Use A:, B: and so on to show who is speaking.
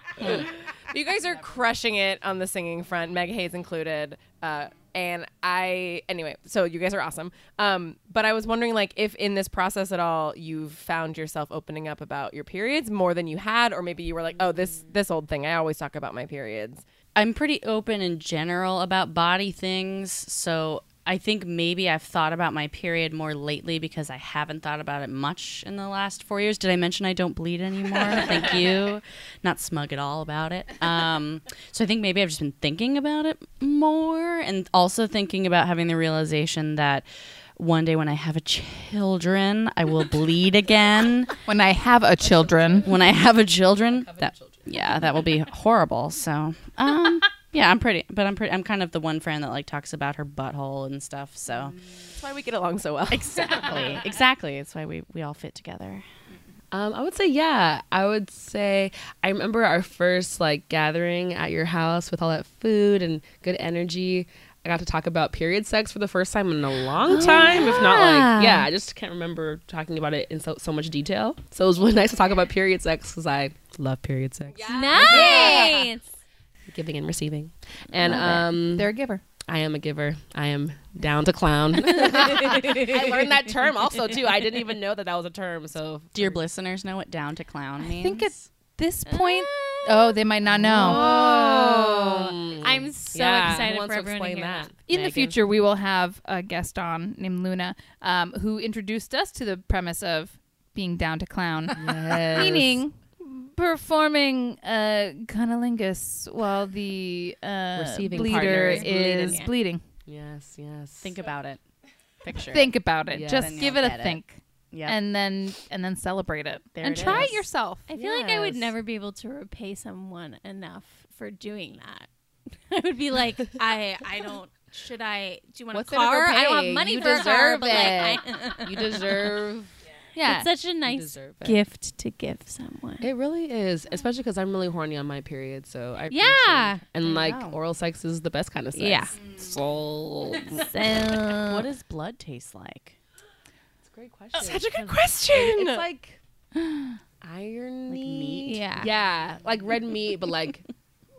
A: you guys are crushing it on the singing front, Meg Hayes included. Uh, and I, anyway, so you guys are awesome. Um, but I was wondering, like, if in this process at all, you've found yourself opening up about your periods more than you had, or maybe you were like, oh, this this old thing. I always talk about my periods.
B: I'm pretty open in general about body things, so I think maybe I've thought about my period more lately because I haven't thought about it much in the last four years. Did I mention I don't bleed anymore? Thank you. Not smug at all about it. Um, so I think maybe I've just been thinking about it more and also thinking about having the realization that one day when I have a children, I will bleed again
C: When I have a children,
B: when I have a children, that yeah, that will be horrible. So, um, yeah, I'm pretty, but I'm pretty. I'm kind of the one friend that like talks about her butthole and stuff. So
A: That's why we get along so well.
B: exactly, exactly. It's why we we all fit together.
D: Um, I would say yeah. I would say I remember our first like gathering at your house with all that food and good energy. I got to talk about period sex for the first time in a long
A: Oh,
D: time, if not like yeah. I just can't remember talking about it in so so much detail. So it was really nice to talk about period sex because I love period sex,
E: nice.
D: giving and receiving, and um,
C: they're a giver.
D: I am a giver. I am down to clown. I learned that term also too. I didn't even know that that was a term. So
B: Dear listeners, know what down to clown means?
C: I think at this point, oh, they might not know.
D: Oh,
E: I'm so excited for everyone to hear that.
C: In the future, we will have a guest on named Luna, um, who introduced us to the premise of being down to clown, meaning performing uh, cunnilingus while the uh,
D: Receiving partner
C: bleeder
D: is
C: is,
D: bleeding.
E: Yeah.
C: bleeding.
D: Yes, yes.
B: Think about it. Picture.
C: Think about it.
D: Yeah. Then
C: Just give it
B: you'll
C: a
B: get it.
C: think,
B: Yeah.
C: and then and then celebrate it
B: There
C: and
B: it
C: try
B: is.
C: it yourself.
E: I feel like I would
D: Yes.
E: never be able to repay someone enough for doing that. I would be like, I, I don't. Should I? Do you want
C: What's
E: a
C: there to
E: car? I don't
C: repay?
E: have money
C: You
E: for a car,
C: deserve
E: but like, I,
D: Eh, You deserve.
C: Yeah,
E: it's such a nice
D: deserve it.
E: gift to give someone.
D: It really is, especially because I'm really horny on my period, so I appreciate
E: Yeah.
D: it. and like oral sex is the best kind of sex.
E: Yeah.
D: so
E: So
B: What does blood taste like?
D: it's a great question.
A: Such a good question.
D: it's like irony.
B: meat?
E: Yeah.
D: yeah, like red meat, but like